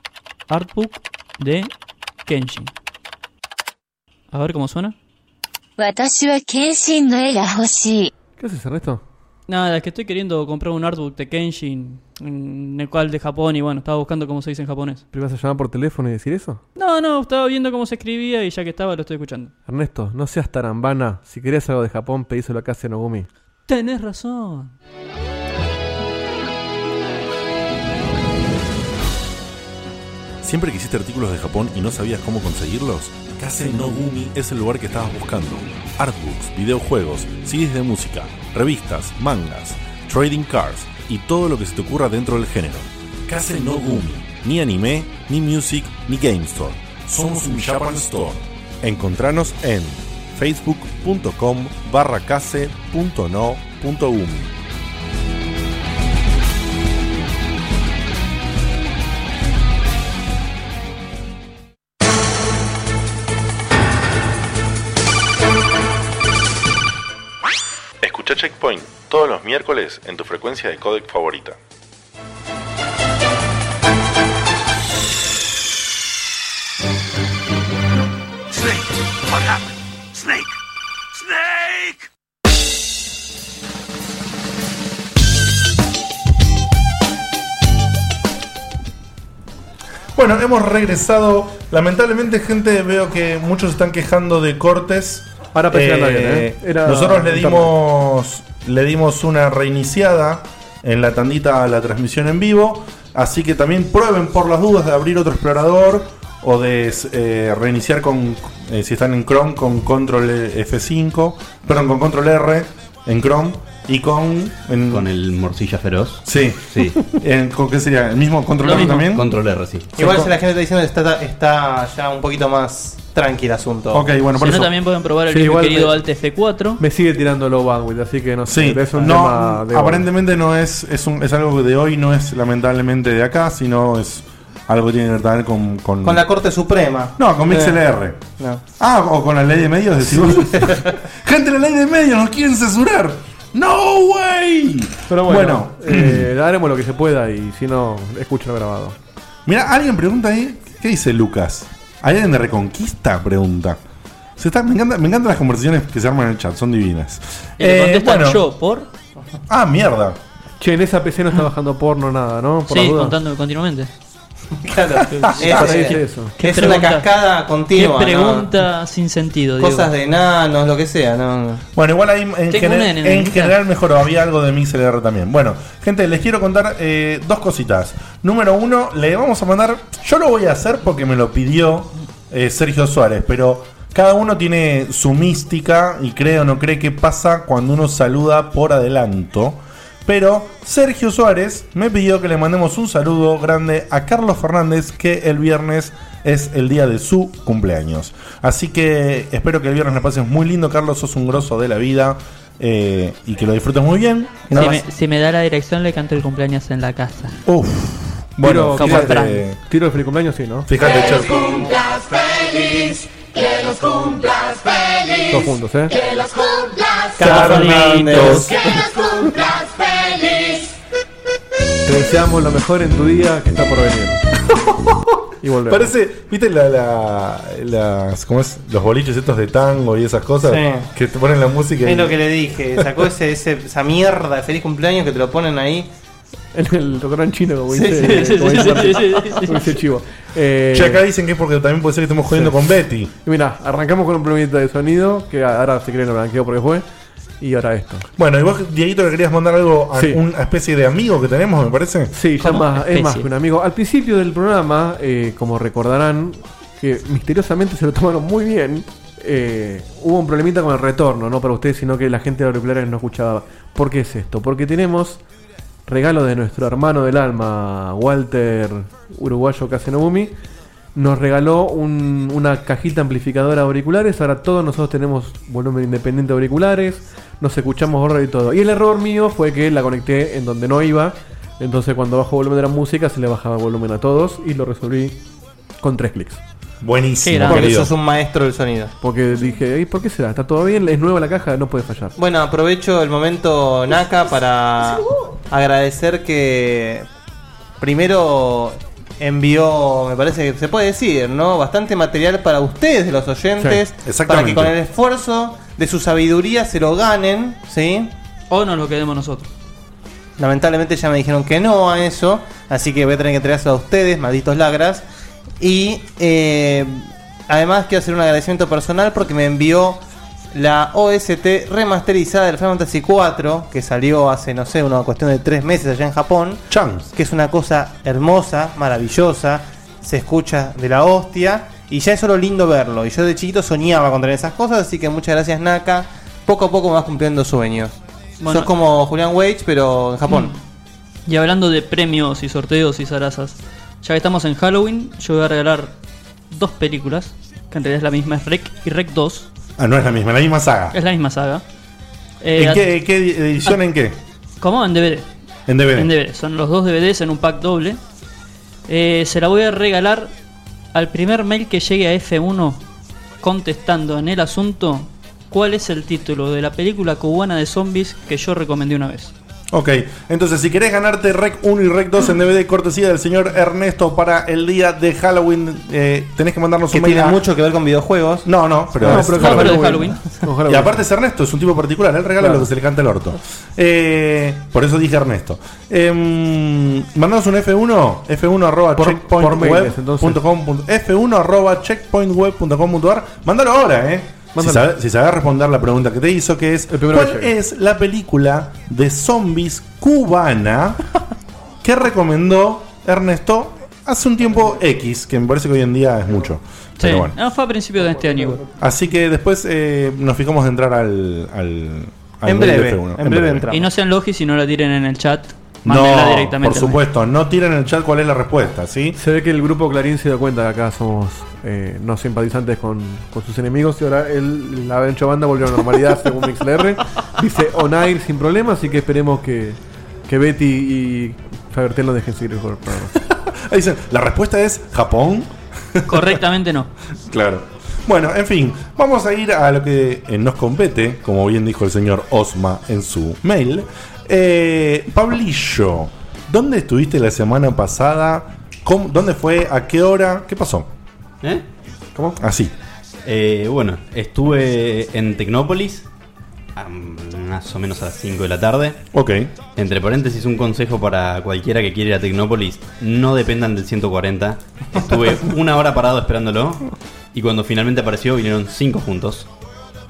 artbook de Kenshin. A ver cómo suena. 私は謙信の絵が欲しい。 ¿Qué haces, Ernesto? Nada, es que estoy queriendo comprar un artbook de Kenshin, en el cual de Japón, y bueno, estaba buscando cómo se dice en japonés. ¿Pero ibas a llamar por teléfono y decir eso? No, no, estaba viendo cómo se escribía y ya que estaba lo estoy escuchando. Ernesto, no seas tarambana. Si querés algo de Japón, pedíselo a Kase Nogumi. Tenés razón. ¿Siempre quisiste artículos de Japón y no sabías cómo conseguirlos? Kase no Gumi es el lugar que estabas buscando. Artbooks, videojuegos, CDs de música, revistas, mangas, trading cards y todo lo que se te ocurra dentro del género. Kase no Gumi. Ni anime, ni music, ni game store. Somos un Japan Store. Encontranos en facebook.com barra kase.no.gumi. Escucha Checkpoint todos los miércoles en tu frecuencia de codec favorita. Snake, what happened? Snake! Snake! Bueno, hemos regresado. Lamentablemente, gente, veo que muchos están quejando de cortes. Ahora Eh, parecía andar bien, ¿eh? Era- Nosotros le Internet. dimos, le dimos una reiniciada en la tandita a la transmisión en vivo. Así que también prueben por las dudas de abrir otro explorador o de eh, reiniciar con, eh, si están en Chrome, con Control F5, perdón, con Control R en Chrome y con. con el Morcilla Feroz. Sí. Sí. Eh, ¿Con qué sería? ¿El mismo Control Lo R mismo, también? Control R, sí. Igual si la gente está diciendo que está, está ya un poquito más tranqui el asunto. Ok, bueno, si no, también pueden probar el Sí, libro igual querido me- Alt F4. Me sigue tirando low bandwidth, así que no sé. Sí, pero es un no, tema de- aparentemente no es, es, un- es algo que de hoy, no es lamentablemente de acá, sino es algo que tiene que ver con... Con, Con la Corte Suprema. No, con MixLR. No. Ah, o con la ley de medios, decimos. Gente, la ley de medios nos quieren censurar. ¡No way! Pero bueno, eh, haremos lo que se pueda y si no, escucha grabado. Mira, alguien pregunta ahí, ¿qué dice Lucas? ¿Hay alguien de Reconquista? Pregunta. Se está, me, encanta, me encantan las conversaciones que se arman en el chat, son divinas. Y le Eh, contestan bueno. yo por. Ah, mierda. Che, en esa PC no está bajando porno nada, ¿no? Por sí, las dudas. contándome continuamente. Claro. Sí, Es- sí, es- sí. es ¿Qué una pregunta? cascada continua, Qué ¿no? pregunta sin sentido. Diego. Cosas de enanos, lo que sea, ¿no? Bueno, igual ahí en, Tengo gener- una en el en Insta. general mejoró. Había algo de MixLR también. Bueno, gente, les quiero contar eh, dos cositas. Número uno, le vamos a mandar. Yo lo voy a hacer porque me lo pidió eh, Sergio Suárez, pero cada uno tiene su mística y cree o no cree que pasa cuando uno saluda por adelanto. Pero Sergio Suárez me pidió que le mandemos un saludo grande a Carlos Fernández, que el viernes es el día de su cumpleaños. Así que espero que el viernes la pases muy lindo, Carlos. Sos un grosso de la vida eh, y que lo disfrutes muy bien. Si Nada me, más. si me da la dirección, le canto el cumpleaños en la casa. Uf. Bueno, Como Fran. fíjate, Tiro de feliz cumpleaños, sí, ¿no? Eh, fíjate, Cher. Cumplas feliz, que los cumplas feliz. Todos juntos, ¿eh? Que los cumplas Carlitos. feliz. Que los cumplas feliz. Te deseamos lo mejor en tu día que está por venir. y volvemos. Parece, ¿viste la, la- las, ¿cómo es? los boliches estos de tango y esas cosas? Sí. Que te ponen la música. y- Es lo que le dije, sacó ese, ese- esa mierda de feliz cumpleaños que te lo ponen ahí. En el restaurante chino, como Sí, dice, sí, sí, como sí, dice sí, Martín. sí, sí, sí. Como dice Chivo. Eh, Che, acá dicen que es porque también puede ser que estemos jodiendo Sí. con Betty. Y Mira, arrancamos con un problemita de sonido, que ahora si quieren lo blanqueo porque fue, y ahora esto. Bueno, y vos, Dieguito, le querías mandar algo a Sí. una especie de amigo que tenemos, me parece. Sí, ya más- es más que un amigo. Al principio del programa, eh, como recordarán, que misteriosamente se lo tomaron muy bien, eh, hubo un problemita con el retorno, no para ustedes, sino que la gente de auriculares no escuchaba. ¿Por qué es esto? Porque tenemos regalo de nuestro hermano del alma, Walter Uruguayo Casenobumi, nos regaló un- una cajita amplificadora de auriculares. Ahora todos nosotros tenemos volumen independiente de auriculares. Nos escuchamos horror y todo. Y el error mío fue que la conecté en donde no iba. Entonces cuando bajo volumen de la música se le bajaba el volumen a todos y lo resolví con tres clics. Buenísimo, Era. Porque eso sos un maestro del sonido. Porque dije, "Ey, ¿por qué será? ¿Está todo bien? ¿Es nueva la caja? No puede fallar. Bueno, aprovecho el momento, Naka, para agradecer que primero envió, me parece que se puede decir, ¿no? Bastante material para ustedes, los oyentes, Sí, exactamente. para que con el esfuerzo de su sabiduría se lo ganen, ¿sí? O nos lo quedemos nosotros. Lamentablemente ya me dijeron que no a eso, así que voy a tener que traerlo a ustedes, malditos lagras. Y eh, además quiero hacer un agradecimiento personal porque me envió la OST remasterizada del Final Fantasy IV, que salió hace, no sé, una cuestión de tres meses allá en Japón. Que es una cosa hermosa, maravillosa, se escucha de la hostia. Y ya es solo lindo verlo. Y yo de chiquito soñaba con tener esas cosas, así que muchas gracias Naka. Poco a poco me vas cumpliendo sueños. Bueno. Sos como Julian Wage, pero en Japón. Y hablando de premios y sorteos y zarazas, ya que estamos en Halloween, yo voy a regalar dos películas, que en realidad es la misma, es Rec y Rec 2. Ah, no es la misma, la misma saga. Es la misma saga. Eh, Ah. ah, ¿En qué, qué edición en qué? ¿Cómo? En DVD. En DVD. En DVD. Son los dos DVDs en un pack doble. Eh, se la voy a regalar al primer mail que llegue a F1 contestando en el asunto cuál es el título de la película cubana de zombies que yo recomendé una vez. Ok, entonces si querés ganarte Rec 1 y Rec 2 en DVD cortesía del señor Ernesto para el día de Halloween, eh, tenés que mandarnos Que un mail. tiene a- mucho que ver con videojuegos. No, no, pero, No, es- pero claro, No, pero de Halloween. Y aparte es Ernesto, es un tipo particular, él regala Claro. lo que se le canta el orto. Eh, por eso dije Ernesto. Eh, mandanos un F1, F1 arroba Por- por mail, entonces. checkpointweb.com. F1 arroba checkpointweb.com.ar. Mándalo ahora, eh. Si Mándalo. sabes, si sabés responder la pregunta que te hizo, que es ¿Cuál es la película de zombies cubana que recomendó Ernesto hace un tiempo X? Que me parece que hoy en día es mucho. Pero bueno. Ah, fue a principios de este año. igual. Así que después eh, nos fijamos de entrar al. al, al En nivel breve, F1. en breve Y no sean logis y no la tiren en el chat. Mándenla No, por directamente. al mail. supuesto, no tiren en el chat cuál es la respuesta, ¿sí? Se ve que el grupo Clarín se dio cuenta que acá somos eh, no simpatizantes con, con sus enemigos y ahora el, la Bencho Banda volvió a la normalidad según MixLR. Dice on air sin problema, así que esperemos que, que Betty y Fabertel lo dejen seguir el juego. Ahí dicen, la respuesta es Japón. Correctamente no. Claro. Bueno, en fin, vamos a ir a lo que eh, nos compete, como bien dijo el señor Osma en su mail. Eh, Pablillo, ¿dónde estuviste la semana pasada? ¿Cómo- ¿Dónde fue? ¿A qué hora? ¿Qué pasó? ¿Eh? ¿Cómo? Así. Eh, bueno, estuve en Tecnópolis a más o menos a las 5 de la tarde. Ok. Entre paréntesis, un consejo para cualquiera que quiera ir a Tecnópolis: no dependan del 140. Estuve una hora parado esperándolo y cuando finalmente apareció vinieron 5 juntos.